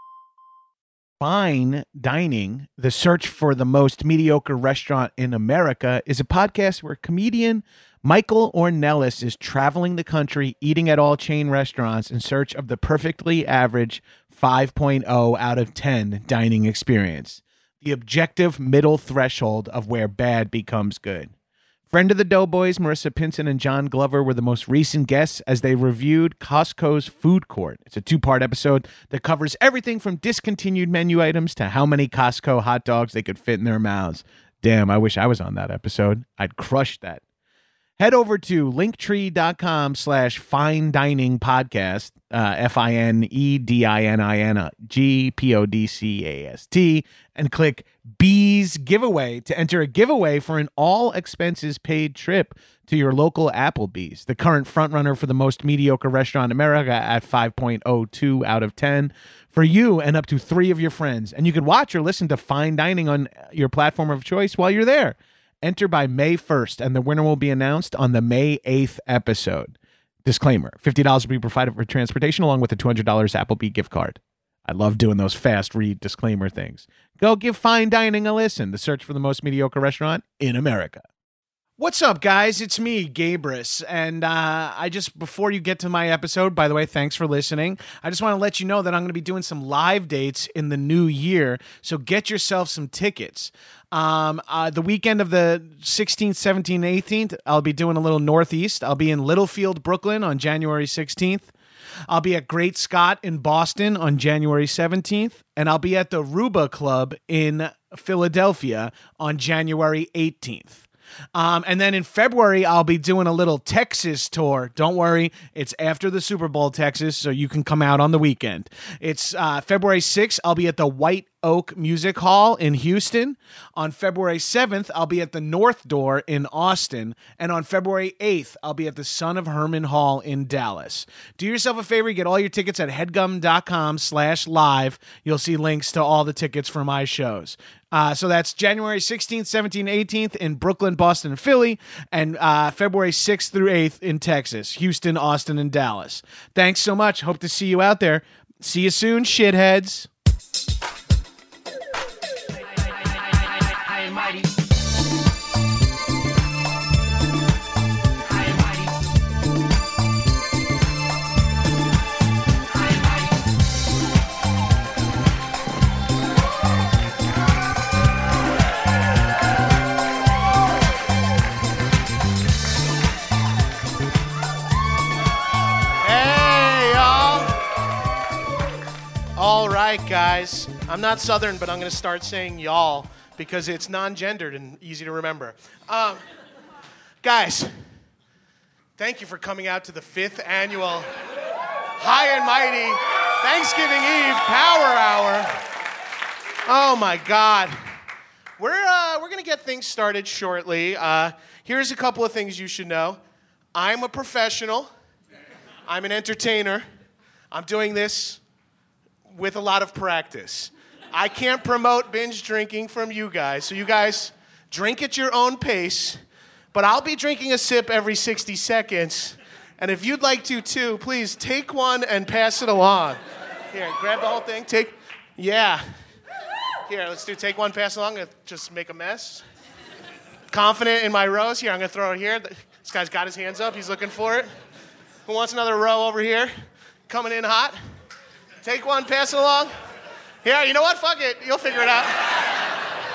Fine Dining, the search for the most mediocre restaurant in America, is a podcast where comedian Michael Ornelas is traveling the country, eating at all chain restaurants in search of the perfectly average 5.0 out of 10 dining experience, the objective middle threshold of where bad becomes good. Friend of the Doughboys, Marissa Pinson and John Glover were the most recent guests as they reviewed Costco's food court. It's a two part episode that covers everything from discontinued menu items to how many Costco hot dogs they could fit in their mouths. Damn, I wish I was on that episode. I'd crush that. Head over to linktree.com slash fine dining podcast, uh, F I N E D I N I N uh, G P O D C A S T, and click Bees Giveaway to enter a giveaway for an all expenses paid trip to your local Applebee's, the current frontrunner for the most mediocre restaurant in America at 5.02 out of 10 for you and up to three of your friends. And you can watch or listen to fine dining on your platform of choice while you're there. Enter by May 1st, and the winner will be announced on the May 8th episode. Disclaimer $50 will be provided for transportation along with a $200 Applebee gift card. I love doing those fast read disclaimer things. Go give fine dining a listen, the search for the most mediocre restaurant in America. What's up, guys? It's me, Gabris. And uh, I just, before you get to my episode, by the way, thanks for listening. I just want to let you know that I'm going to be doing some live dates in the new year. So get yourself some tickets. Um, uh, the weekend of the 16th, 17th, 18th, I'll be doing a little Northeast. I'll be in Littlefield, Brooklyn on January 16th. I'll be at Great Scott in Boston on January 17th, and I'll be at the Ruba Club in Philadelphia on January 18th. Um, and then in February, I'll be doing a little Texas tour. Don't worry, it's after the Super Bowl, Texas, so you can come out on the weekend. It's uh, February 6th, I'll be at the White Oak Music Hall in Houston. On February 7th, I'll be at the North Door in Austin. And on February 8th, I'll be at the Son of Herman Hall in Dallas. Do yourself a favor, get all your tickets at headgum.com slash live. You'll see links to all the tickets for my shows. Uh, so that's January 16th, 17th, 18th in Brooklyn, Boston, and Philly, and uh, February 6th through 8th in Texas, Houston, Austin, and Dallas. Thanks so much. Hope to see you out there. See you soon, shitheads. Hey, y'all. All right, guys. I'm not Southern, but I'm going to start saying y'all because it's non gendered and easy to remember. Um, guys, thank you for coming out to the fifth annual High and Mighty Thanksgiving Eve Power Hour. Oh, my God. We're, uh, we're going to get things started shortly. Uh, here's a couple of things you should know I'm a professional. I'm an entertainer. I'm doing this with a lot of practice. I can't promote binge drinking from you guys, so you guys drink at your own pace, but I'll be drinking a sip every 60 seconds. And if you'd like to too, please take one and pass it along. Here, grab the whole thing. Take, yeah. Here, let's do take one, pass along, and just make a mess confident in my rows. Here, I'm gonna throw it here. This guy's got his hands up. He's looking for it. Who wants another row over here? Coming in hot. Take one, pass it along. Yeah, you know what? Fuck it. You'll figure it out.